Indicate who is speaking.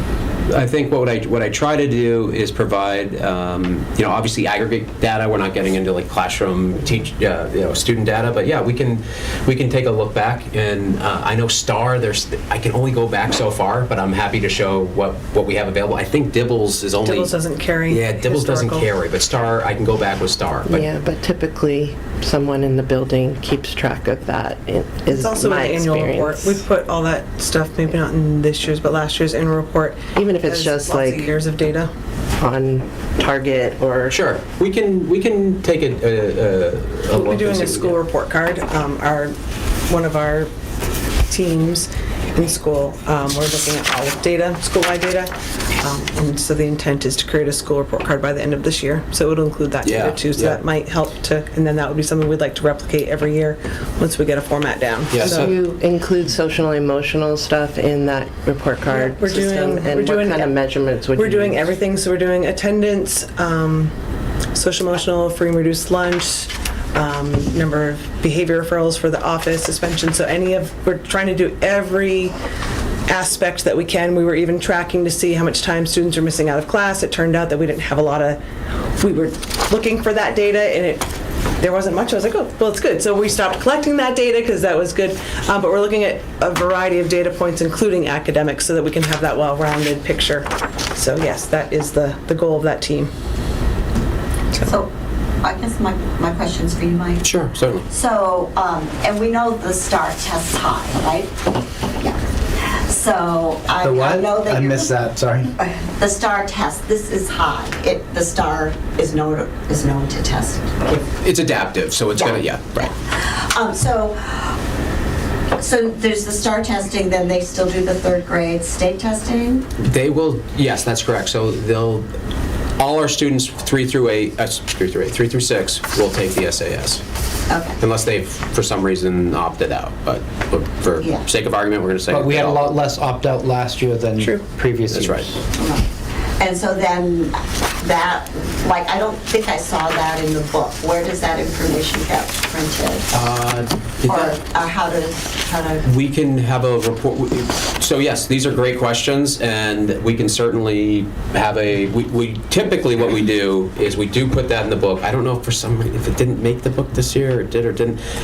Speaker 1: I think what I, what I try to do is provide, um, you know, obviously aggregate data. We're not getting into like classroom teach, uh, you know, student data, but yeah, we can, we can take a look back. And uh, I know STAR, there's, I can only go back so far, but I'm happy to show what, what we have available. I think Dibbles is only.
Speaker 2: Dibbles doesn't carry
Speaker 1: Yeah, Dibbles doesn't
Speaker 2: historical.
Speaker 1: carry, but STAR, I can go back with STAR. but-
Speaker 3: Yeah, but typically, someone in the building keeps track of that, i- is
Speaker 2: It's also
Speaker 3: my
Speaker 2: in the annual report.
Speaker 3: experience.
Speaker 2: We put all that stuff, maybe not in this year's, but last year's annual report.
Speaker 3: Even if it's
Speaker 2: has
Speaker 3: just
Speaker 2: lots of
Speaker 3: like-
Speaker 2: Years of data.
Speaker 3: On target or.
Speaker 1: Sure, we can, we can take a- a, a, a look.
Speaker 2: We're
Speaker 1: and
Speaker 2: doing
Speaker 1: see
Speaker 2: a
Speaker 1: what we
Speaker 2: school
Speaker 1: get.
Speaker 2: report card. Um, Our, one of our teams in school, um, we're looking at all of data, school-wide data. Um, And so the intent is to create a school report card by the end of this year. So it'll include that
Speaker 1: Yeah,
Speaker 2: data too. So
Speaker 1: yeah.
Speaker 2: that might help to, and then that would be something we'd like to replicate every year, once we get a format down.
Speaker 1: Yeah,
Speaker 2: So-
Speaker 1: so-
Speaker 3: You include social emotional stuff in that report card
Speaker 2: We're doing-
Speaker 3: system?
Speaker 2: we're
Speaker 3: And what
Speaker 2: doing-
Speaker 3: kind of measurements would you?
Speaker 2: We're doing
Speaker 3: use?
Speaker 2: everything, so we're doing attendance, um, social emotional, free and reduced lunch, um, number of behavior referrals for the office, suspension, so any of, we're trying to do every aspect that we can. We were even tracking to see how much time students are missing out of class. It turned out that we didn't have a lot of, we were looking for that data and it there wasn't much. I was like, oh, well, it's good. So we stopped collecting that data because that was good. Um, but we're looking at a variety of data points, including academics, so that we can have that well-rounded picture. So yes, that is the, the goal of that team.
Speaker 4: So I guess my, my question's for you, Mike.
Speaker 1: Sure, certainly.
Speaker 4: So, um, and we know the STAR test's high, right? Yeah. So I
Speaker 5: Mm-hmm. The
Speaker 4: I
Speaker 5: what?
Speaker 4: know that
Speaker 5: I
Speaker 4: you're- uh,
Speaker 5: missed that, sorry.
Speaker 4: The STAR test, this is high. It, the STAR is known, is known to test.
Speaker 1: It's adaptive, so it's gonna,
Speaker 4: Yeah.
Speaker 1: yeah, right.
Speaker 4: Um, so, so there's the STAR testing, then they still do the third grade state testing?
Speaker 1: They will, yes, that's correct. So they'll, all our students, three through eight, uh, three through eight, three through six, will take the SAS.
Speaker 4: Okay.
Speaker 1: Unless they've, for some reason, opted out. But but for
Speaker 4: Yeah.
Speaker 1: sake of argument, we're gonna say.
Speaker 5: But we had a
Speaker 1: they'll-
Speaker 5: lot less opt-out last year than previous
Speaker 1: That's
Speaker 5: years.
Speaker 1: right.
Speaker 4: And so then that, like, I don't think I saw that in the book. Where does that information go? printed?
Speaker 1: Uh, did
Speaker 4: Or
Speaker 1: that-
Speaker 4: uh, how to, how to,
Speaker 1: We can have a report, so yes, these are great questions, and we can certainly have a, we- we, typically what we do is we do put that in the book. I don't know if for some, if it didn't make the book this year, or did or didn't,